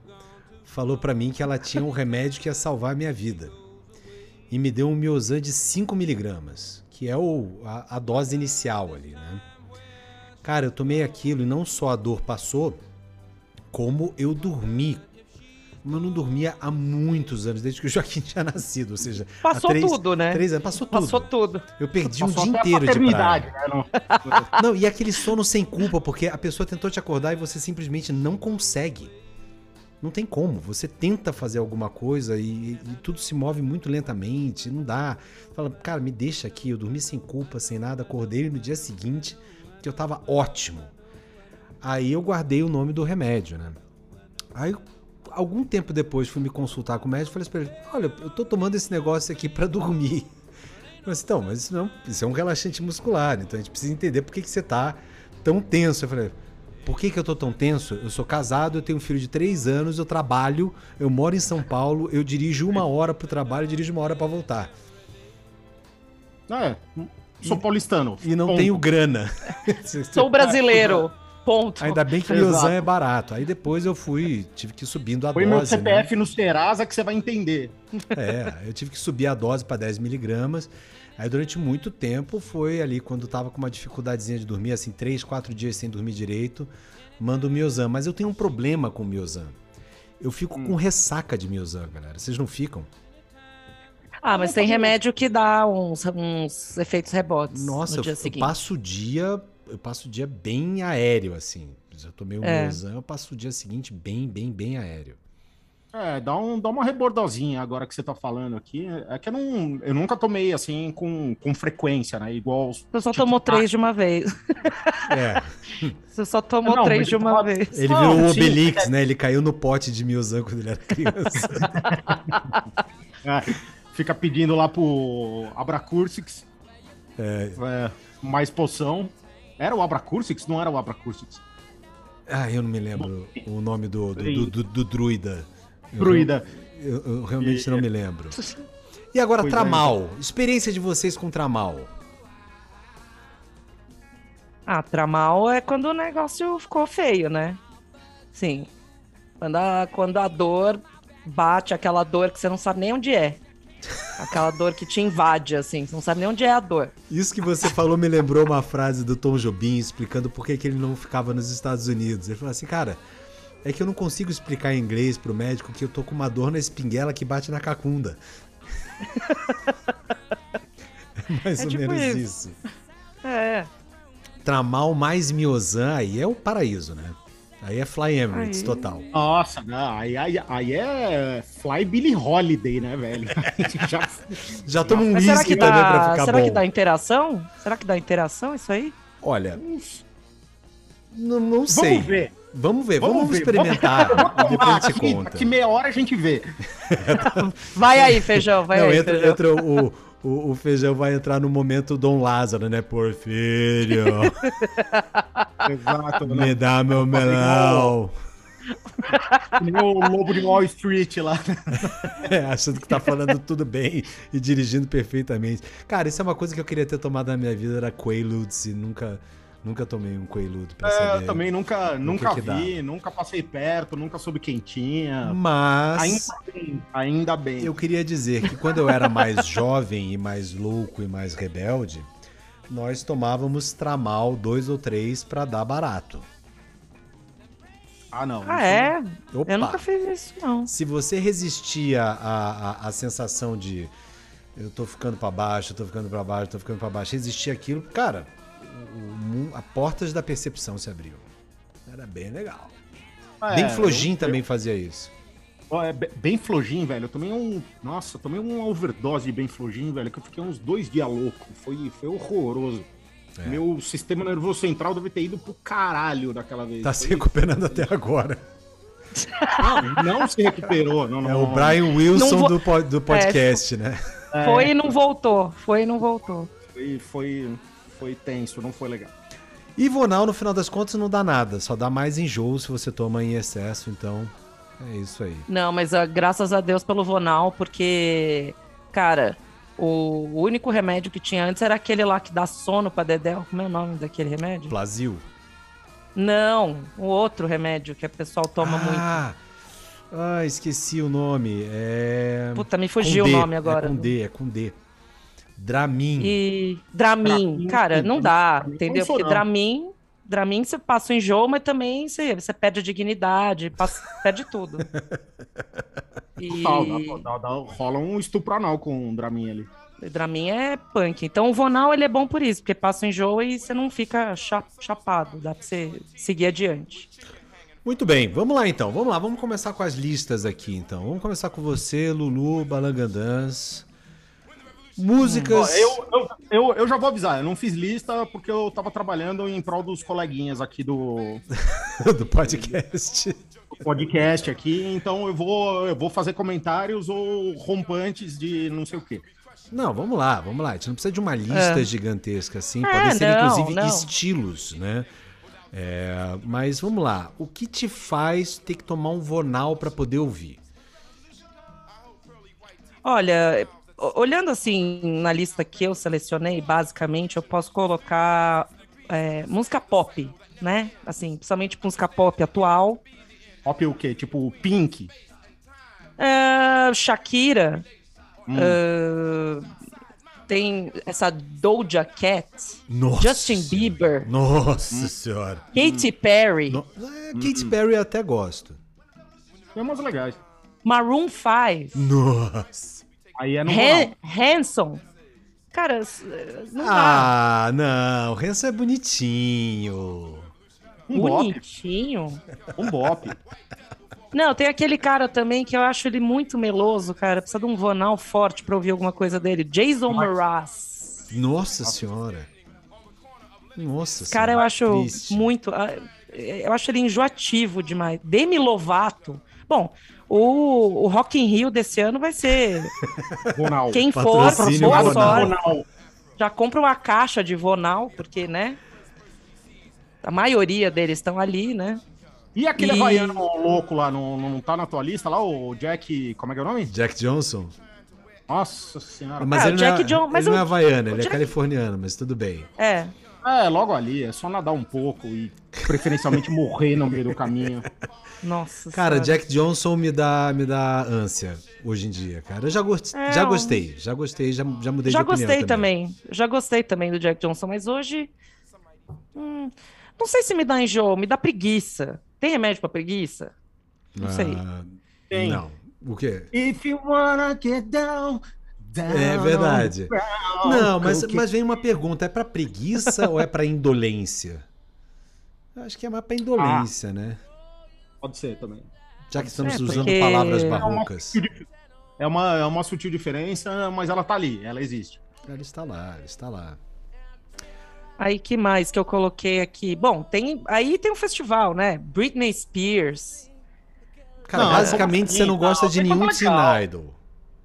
falou pra mim que ela tinha um remédio que ia salvar a minha vida. E me deu um Miozan de 5 miligramas, que é o, a, a dose inicial ali, né? Cara, eu tomei aquilo e não só a dor passou, como eu dormi. Como eu não dormia há muitos anos, desde que o Joaquim tinha nascido, ou seja... há Passou tudo, né? Três anos, passou tudo. Passou tudo. Eu perdi um Passou dia até a inteiro de praia. né? Não- Não, e aquele sono sem culpa, porque a pessoa tentou te acordar e você simplesmente não consegue. Não tem como. Você tenta fazer alguma coisa e, e tudo se move muito lentamente, não dá. Fala, cara, me deixa aqui. Eu dormi sem culpa, sem nada, acordei no dia seguinte que eu tava ótimo. Aí eu guardei o nome do remédio, né? Aí, algum tempo depois, fui me consultar com o médico e falei assim pra ele: Olha, eu tô tomando esse negócio aqui pra dormir. Falei assim, então, mas isso, não, isso é um relaxante muscular, então a gente precisa entender por que, que você tá tão tenso. Eu falei, por que, que eu tô tão tenso? Eu sou casado, eu tenho um filho de três anos, eu trabalho, eu moro em São Paulo, eu dirijo uma hora pro trabalho, eu dirijo uma hora pra voltar. É, sou paulistano. E não Ponto. tenho grana. Sou brasileiro. Ponto. Ainda bem que. Miozan é barato. Aí depois eu fui, tive que ir subindo a Põe meu dose. né? CPF no Serasa que você vai entender. É, eu tive que subir a dose para 10 miligramas. Aí durante muito tempo foi ali quando tava com uma dificuldadezinha de dormir, assim, 3, 4 dias sem dormir direito, mando o Miozan. Mas eu tenho um problema com o Miozan. Eu fico Hum. com ressaca de Miozan, galera. Vocês não ficam? Ah, mas tem remédio que dá uns, uns efeitos rebotes Nossa, no eu, dia eu seguinte. passo o dia, eu passo o dia bem aéreo, assim. Se eu tomei o É. Miozan, eu passo o dia seguinte bem, bem, bem aéreo. É, dá, um, dá uma rebordosinha agora que você tá falando aqui. É que eu, não, eu nunca tomei assim com, com frequência, né? Igual. Você só tipo, tomou ah, três de uma vez. É, Você só tomou Não, três de uma tava- vez. ele Não, virou o sim, Obelix, né? Ele caiu no pote de Miozan quando ele era criança. É, fica pedindo lá pro Abracursix. É, mais poção. Era o Abracursix? Não era o Abracursix. Ah, eu não me lembro o nome do, do, do, do- do druida. Eu- Druida. Eu, eu realmente não me lembro. E agora, Pois é, Tramal. Experiência de vocês com Tramal. Ah, tramal é quando o negócio ficou feio, né? Sim. Quando a, quando a dor bate, aquela dor que você não sabe nem onde é. Aquela dor que te invade, assim. Você não sabe nem onde é a dor. Isso que você falou me lembrou uma frase do Tom Jobim explicando por que, que ele não ficava nos Estados Unidos. Ele falou assim, cara, é que eu não consigo explicar em inglês pro médico que eu tô com uma dor na espinguela que bate na cacunda. é mais É ou tipo menos isso. isso. É. tramal mais miozan, aí é o paraíso, né? Aí é Fly Emirates Aí. total. Nossa, não, aí, aí, aí é Fly Billy Holiday, né, velho? Já, Já toma um Mas será whisky que também pra dá, ficar será bom. que dá interação? Será que dá interação isso aí? Olha, não, não sei. vamos ver. Vamos ver, vamos, Vamos ver. experimentar. depois gente aqui, conta. aqui meia hora a gente vê. Vai aí, feijão, vai Não, aí, entra, feijão. entra o, o, o feijão vai entrar no momento Dom Lázaro, né? Porfírio, Exato. me dá meu melão. Que nem o lobo de Wall Street lá. É, achando que tá falando tudo bem e dirigindo perfeitamente. Cara, isso é uma coisa que eu queria ter tomado na minha vida, era Quaaludes e nunca, nunca tomei um Quaalude pra É, saber. eu também nunca, nunca que vi, nunca passei perto, nunca soube quem tinha. Mas Ainda bem, ainda bem. eu queria dizer que quando eu era mais jovem e mais louco e mais rebelde, nós tomávamos tramal dois ou três pra dar barato. Ah, não. Ah, é? Opa. Eu nunca fiz isso, não. Se você resistia à, à, à sensação de eu tô ficando pra baixo, eu tô ficando pra baixo, eu tô ficando pra baixo, resistia aquilo, cara, o, a portas da percepção se abriu. Era bem legal. É, bem Flojin eu- também fazia isso. Ó, é be- bem flojin, velho. Eu tomei um. Nossa, eu tomei uma overdose de bem flojin, velho, que eu fiquei uns dois dias louco. Foi, foi horroroso. É. Meu sistema nervoso central deve ter ido pro caralho daquela vez. Tá Foi- se recuperando até agora. Não, não se recuperou. Não, não, É o. Brian Wilson vou- do, do podcast, né? É, Foi e não voltou. Foi e não voltou. Foi, foi, foi tenso, não foi legal. E Vonal, no final das contas, não dá nada. Só dá mais enjoo se você toma em excesso. Então, é isso aí. Não, mas ah, graças a Deus pelo Vonal, porque, cara, o, único remédio que tinha antes era aquele lá que dá sono pra Dedéu. Como é o nome daquele remédio? Plasil. Não, o outro remédio que o pessoal toma muito. ah, ah, esqueci o nome. É... Puta, me fugiu com o D, nome agora. É com D, é com D. Dramin. E Dramin, Dramin, cara, não dá, Dramin entendeu? Porque Dramin, Dramin você passa o enjoo, mas também você, você perde a dignidade, passa- perde tudo. E Total, dá- dá- dá- rola um estupro anal com um Dramin ali. Dramin é punk. Então o Vonal ele é bom por isso, porque passa o enjoo e você não fica cha- chapado, dá pra você seguir adiante. Muito bem, vamos lá então. Vamos lá, vamos começar com as listas aqui então. Vamos começar com você, Lulu, Balangandãs. Músicas. Eu, eu, eu, eu já vou avisar, eu não fiz lista porque eu tava trabalhando em prol dos coleguinhas aqui do, do podcast. do podcast aqui, então eu vou, eu vou fazer comentários ou rompantes de não sei o quê. Não, vamos lá, vamos lá. A gente não precisa de uma lista É. gigantesca assim. É, Podem ser, não, inclusive, não. estilos, né? É, mas vamos lá. O que te faz ter que tomar um Vonal pra poder ouvir? Olha, olhando assim na lista que eu selecionei, basicamente eu posso colocar é, música pop, né? Assim, principalmente música pop atual. Pop o quê? Tipo Pink. É, Shakira. Hum. é, tem essa Doja Cat, Nossa. Justin Bieber, Nossa senhora. Katy Perry, No... É, Katy Perry eu até gosto. Tem umas legais. Maroon 5, Nossa. Aí é no Han. Hanson. Cara, não dá. Ah, não. O Renzo é bonitinho. Um bop. Bonitinho. Um bop. Não, tem aquele cara também que eu acho ele muito meloso, cara. Precisa de um vonal forte pra ouvir alguma coisa dele. Jason Mraz. Nossa senhora. Nossa Esse cara eu senhora, acho triste. muito. ah, Eu acho ele enjoativo demais. Demi Lovato. Bom, o, o Rock in Rio desse ano vai ser. Ronaldo. Quem for, boa sorte. Ronaldo. Já compra uma caixa de Vonal, porque, né? A maioria deles estão ali, né? E aquele E- havaiano louco lá, não, não tá na tua lista lá? O Jack. Como é que é o nome? Jack Johnson. Nossa senhora. Mas Ah, ele, o não é, Jack John- mas ele não o- é havaiano, o ele é Jack- californiano, mas tudo bem. É. É, logo ali, é só nadar um pouco e preferencialmente morrer no meio do caminho. Nossa. Cara. Jack Johnson me dá, me dá ânsia hoje em dia, cara. Eu já, gost... É, já gostei, já gostei, já, já mudei Já de opinião gostei também. Já gostei também do Jack Johnson, mas hoje. hum, não sei se me dá enjoo, me dá preguiça. Tem remédio pra preguiça? Não sei. Ah, Tem. Não. O quê? If you wanna get down, É verdade. Não, mas, mas vem uma pergunta: é pra preguiça ou é pra indolência? Eu acho que é mais pra indolência, né? Pode ser também. Já que estamos É, usando porque- palavras É uma barrocas. É uma, é uma sutil diferença, mas ela tá ali, ela existe. Ele está lá, ele está lá. Aí que mais que eu coloquei aqui? Bom, tem aí tem um festival, né? Britney Spears. Cara, Não, basicamente como você não gosta Não, de tem nenhum teen idol.